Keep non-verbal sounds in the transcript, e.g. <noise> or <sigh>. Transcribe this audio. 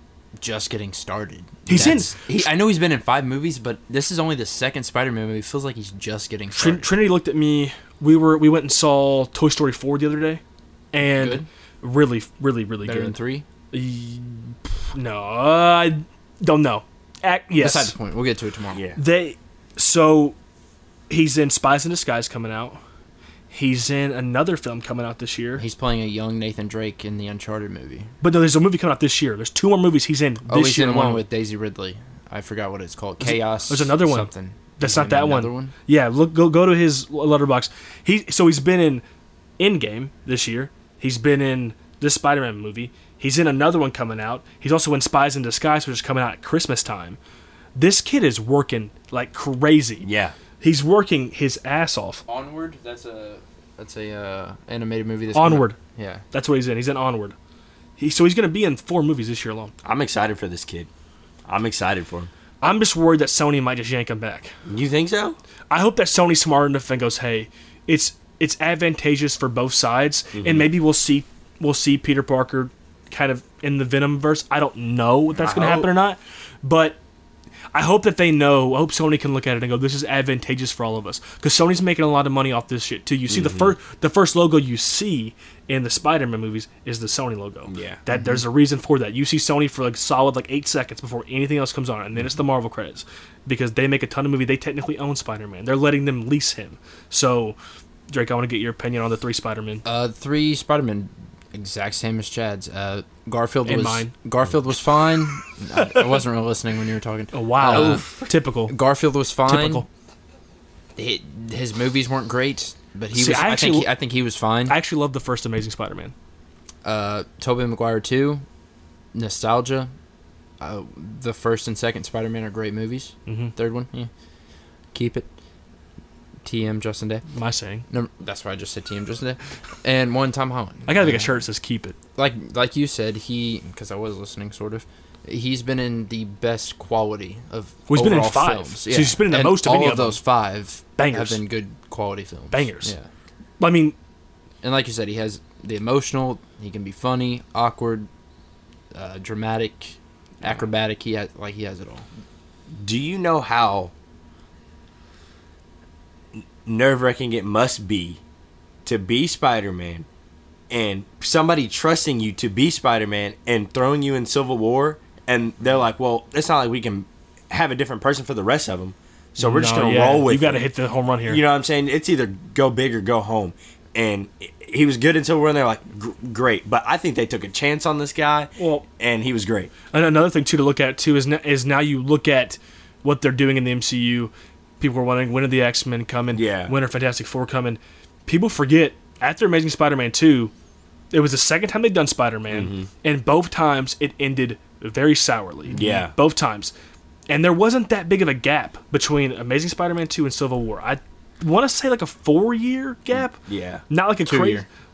just getting started. He's in- He, I know he's been in five movies, but this is only the second Spider-Man movie. It feels like he's just getting Trin- started. Trinity looked at me. We were we went and saw Toy Story four the other day, and Good? really, really, really Better good. than three. E- No, I don't know. Ac- yes, Beside the point. We'll get to it tomorrow. Yeah. they so he's in Spies in Disguise coming out. He's in another film coming out this year. He's playing a young Nathan Drake in the Uncharted movie. But no, there's a movie coming out this year. There's two more movies he's in this Oh, he's year. in one alone. with Daisy Ridley. I forgot what it's called. There's- Chaos. There's another one. Something. That's He's not in that another one. Yeah, look, go go to his letterbox. He so he's been in Endgame this year. He's been in this Spider-Man movie. He's in another one coming out. He's also in Spies in Disguise, which is coming out at Christmas time. This kid is working like crazy. Yeah. He's working his ass off. Onward. That's a that's a uh, animated movie. That's Onward. coming out. Yeah. That's what he's in. He's in Onward. He, so he's going to be in four movies this year alone. I'm excited for this kid. I'm excited for him. I'm just worried that Sony might just yank him back. You think so? I hope that Sony's smart enough and goes, "Hey, it's it's advantageous for both sides, Mm-hmm. and maybe we'll see we'll see Peter Parker kind of in the Venom verse. I don't know if that's I going to happen hope- or not, but I hope that they know. I hope Sony can look at it and go, "This is advantageous for all of us," because Sony's making a lot of money off this shit too. You see the Mhm. first the first logo you see in the Spider-Man movies is the Sony logo. Yeah. That there's a reason for that. You see Sony for like solid like eight seconds before anything else comes on, and then it's the Marvel credits because they make a ton of movie. They technically own Spider-Man. They're letting them lease him. So, Drake, I want to get your opinion on the three Spider-Man. Uh, three Spider-Man, exact same as Chad's. Uh, Garfield And was mine. Garfield was fine. I, I wasn't really listening when you <laughs> were talking. Oh wow. Oof. typical. Garfield was fine. Typical. Hi- his movies weren't great, but he See, was. I I, actually- think he, I think he was fine. I actually love the first Amazing Spider-Man. Uh, Tobey Maguire two, nostalgia. Uh, the first and second Spider-Man are great movies. Mhm. Third one, yeah, keep it. TM Justin Day. My saying. Number, that's why I just said TM Justin Day. And one Tom Holland. I gotta make a Uh, shirt that says "Keep it." like like you said, he because I was listening, sort of. He's been in the best quality of. Well, he's been in overall five. Films. So he's been in the And most of all any of them. those five. Bangers. have been good quality films. Bangers. Yeah, I mean, and like you said, he has the emotional. He can be funny, awkward, uh, dramatic, acrobatic. He has like he has it all. Do you know how nerve wracking it must be to be Spider Man and somebody trusting you to be Spider Man and throwing you in Civil War? And they're like, well, it's not like we can have a different person for the rest of them. So we're just No, going to yeah. roll with You got to it." hit the home run here. You know what I'm saying? It's either go big or go home. And he was good until we're in there, like, "Gr- great. But I think they took a chance on this guy. Well, and he was great. And another thing too to look at too is n- is now you look at what they're doing in the MCU. People are wondering when are the X Men coming? Yeah. When are Fantastic Four coming? People forget after Amazing Spider Man two, it was the second time they'd done Spider Man, Mm-hmm. and both times it ended very sourly. Yeah. Both times, and there wasn't that big of a gap between Amazing Spider Man two and Civil War. I want to say like a four year gap. Yeah. Not like a Two crazy. year.